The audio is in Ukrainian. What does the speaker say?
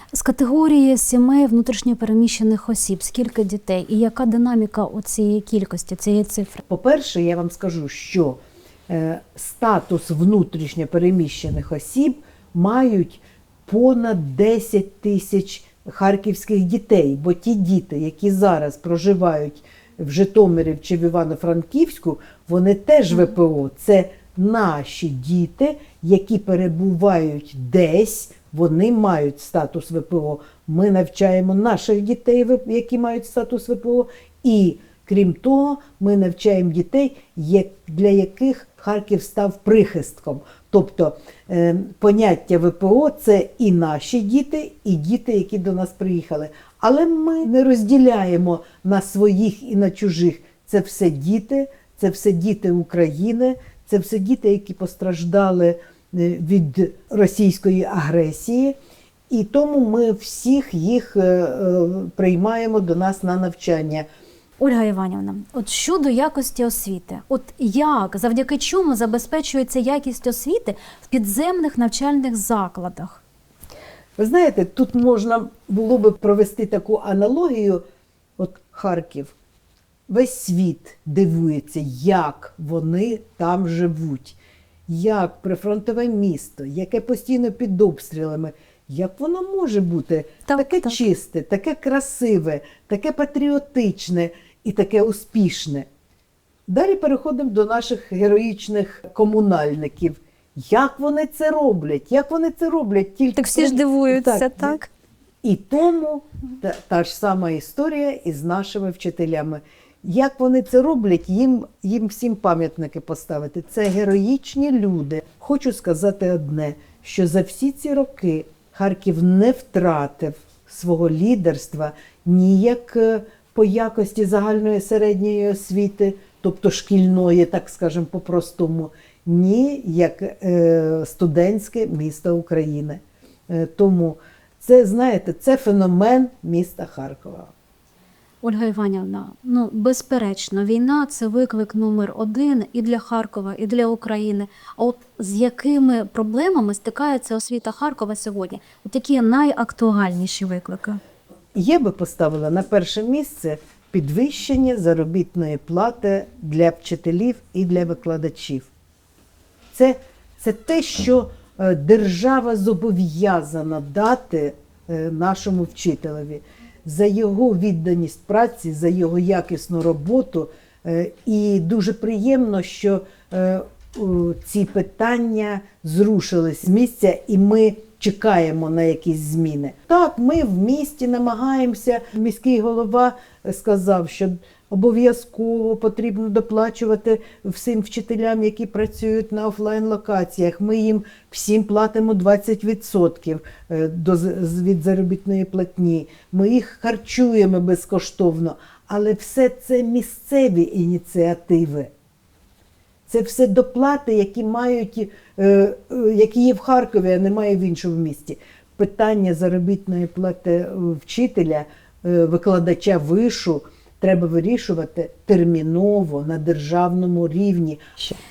З категорії сімей внутрішньопереміщених осіб, скільки дітей і яка динаміка у цієї кількості, цієї цифри? По-перше, я вам скажу, що е, статус внутрішньо переміщених осіб мають понад 10 тисяч харківських дітей, бо ті діти, які зараз проживають в Житомирі чи в Івано-Франківську, вони теж ВПО. Це наші діти, які перебувають десь, вони мають статус ВПО. Ми навчаємо наших дітей, які мають статус ВПО, і крім того, ми навчаємо дітей, для яких Харків став прихистком. Тобто е, поняття ВПО це і наші діти, і діти, які до нас приїхали. Але ми не розділяємо на своїх і на чужих. Це все діти, це все діти України, це все діти, які постраждали е, від російської агресії. І тому ми всіх їх е, приймаємо до нас на навчання. Ольга Іванівна, от щодо якості освіти, от як завдяки чому забезпечується якість освіти в підземних навчальних закладах? Ви знаєте, тут можна було би провести таку аналогію. От Харків, весь світ дивується, як вони там живуть, як прифронтове місто, яке постійно під обстрілами. Як воно може бути Так, таке так. чисте, таке красиве, таке патріотичне і таке успішне? Далі переходимо до наших героїчних комунальників. Як вони це роблять? Як вони це роблять? Тільки Так всі ж дивуються, так? І тому та, та ж сама історія із нашими вчителями. Як вони це роблять, їм, їм всім пам'ятники поставити. Це героїчні люди. Хочу сказати одне: що за всі ці роки Харків не втратив свого лідерства ні як е, по якості загальної середньої освіти, тобто шкільної, так скажемо по-простому, ні як е, студентське місто України. Е, тому це, знаєте, це феномен міста Харкова. Ольга Іванівна, ну безперечно, війна це виклик номер один і для Харкова, і для України. А от з якими проблемами стикається освіта Харкова сьогодні? От які найактуальніші виклики? Я би поставила на перше місце підвищення заробітної плати для вчителів і для викладачів. Це, це те, що е, держава зобов'язана дати е, нашому вчителеві за його відданість праці, за його якісну роботу. Е, І дуже приємно, що ці питання зрушились з місця, і ми чекаємо на якісь зміни. Так, ми в місті намагаємося. Міський голова сказав, що обов'язково потрібно доплачувати всім вчителям, які працюють на офлайн локаціях. Ми їм всім платимо 20% е, від заробітної платні. Ми їх харчуємо безкоштовно, але все це місцеві ініціативи. Це все доплати, які мають, е, е, які є в Харкові, а немає в іншому місті. Питання заробітної плати вчителя, е, викладача вишу треба вирішувати терміново на державному рівні.